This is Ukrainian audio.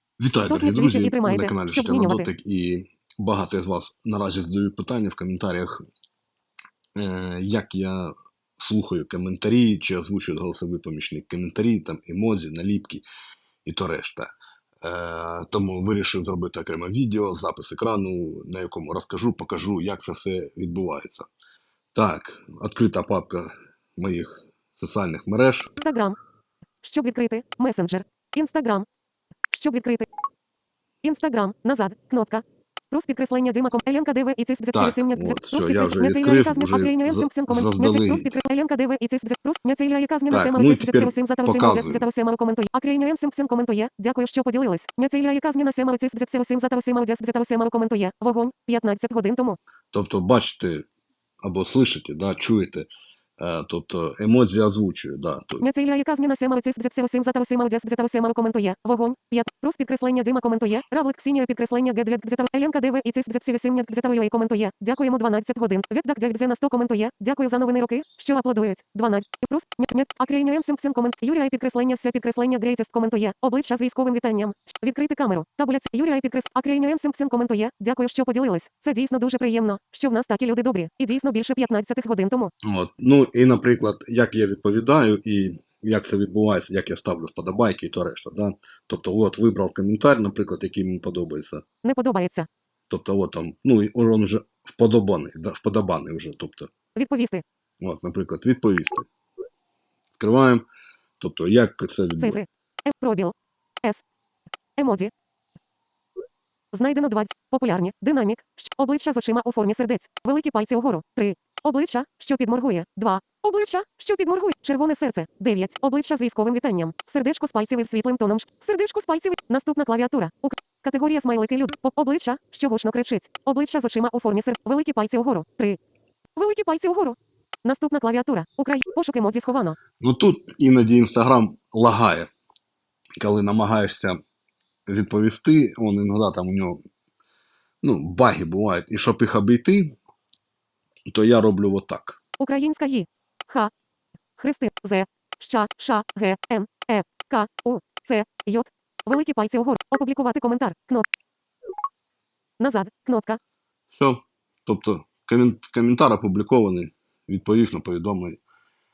Вітаю, дорогі друзі. і Ви на каналі Життя на дотик. І багато з вас наразі задають питання в коментарях, е, як я слухаю коментарі, чи озвучую голосовий помічник коментарі, там емодзі, наліпки і то решта. Е, тому вирішив зробити окреме відео, запис екрану, на якому розкажу, покажу, як це все відбувається. Так, відкрита папка моїх соціальних мереж. Інстаграм. Щоб відкрити. Месенджер. Інстаграм. Щоб відкрити. Інстаграм. Назад. Кнопка. Рус підкреслення Димаком. Еленка ДВ і цис Так, от, все, я вже відкрив, вже заздалегідь. Рус підкреслення Еленка ДВ і цис Рус няцеля яка зміна сема ну і тепер показую. зет сема коментує. Аклейня сим сим коментує. Дякую, що поділились. Няцеля яка зміна сема цис зет сим зата сема зет сема коментує. Вогонь. 15 годин тому. Тобто бачите або слышите, да, чуєте, е, тобто емоції озвучую, да, Няцеля яка зміна сема цис зет сим зата сема зет сема коментує. Вогонь. 5. Рус підкреслення Дима коментує. Равлик Ксінія підкреслення Гедлет Дзета. Еленка ДВ і цис зет сим Дзетавої коментує. Дякуємо 12 годин. Віддак Дядь на 100 коментує. Дякую за новини роки, що аплодують. 12. Рус. Нет, нет. Аклейня сим сим комент. Юрія підкреслення се підкреслення Грейтест коментує. Обличчя з військовим вітанням. Відкрити камеру. Табулець. Юрія підкрес. Аклейня сим сим коментує. Дякую, що поділились. Це дійсно дуже приємно, що в нас такі люди добрі. І дійсно більше 15 годин тому. от. Ну і, наприклад, як я відповідаю і як це відбувається, як я ставлю вподобайки і то решта. Да? Тобто, от вибрав коментар, наприклад, який мені подобається. Не подобається. Тобто, от там, ну, і він вже вподобаний, да, вподобаний вже. Тобто, Відповісти. от, наприклад, відповісти. Відкриваємо. Тобто, як це відбувається. Цифри. Е, пробіл. С. Емоді. Знайдено 20. Популярні. Динамік. Обличчя з очима у формі сердець. Великі пальці угору. 3. Обличчя, що підморгує. 2. Обличчя, що підморгує. Червоне серце. 9. Обличчя з військовим вітанням. Сердечко з пальців із світлим тоном. Сердечко з пальців. Наступна клавіатура. У категорія смайлики люд. По- Обличчя, що гучно кричить. Обличчя з очима у формі сердець. Великі пальці угору. 3. Великі пальці угору. Наступна клавіатура. Украй. Пошук емодзі сховано. Ну тут іноді Інстаграм лагає, коли намагаєшся відповісти, он іноді там у нього ну, баги бувають. І щоб їх обійти, то я роблю отак. Українська Ї. Х. Христи. З. Щ. Ш. Г. М. Е. К. У. Ц. Й. Великі пальці угору. Опублікувати коментар. Кноп. Назад. Кнопка. Все. Тобто комент, коментар опублікований, відповів на повідомлення.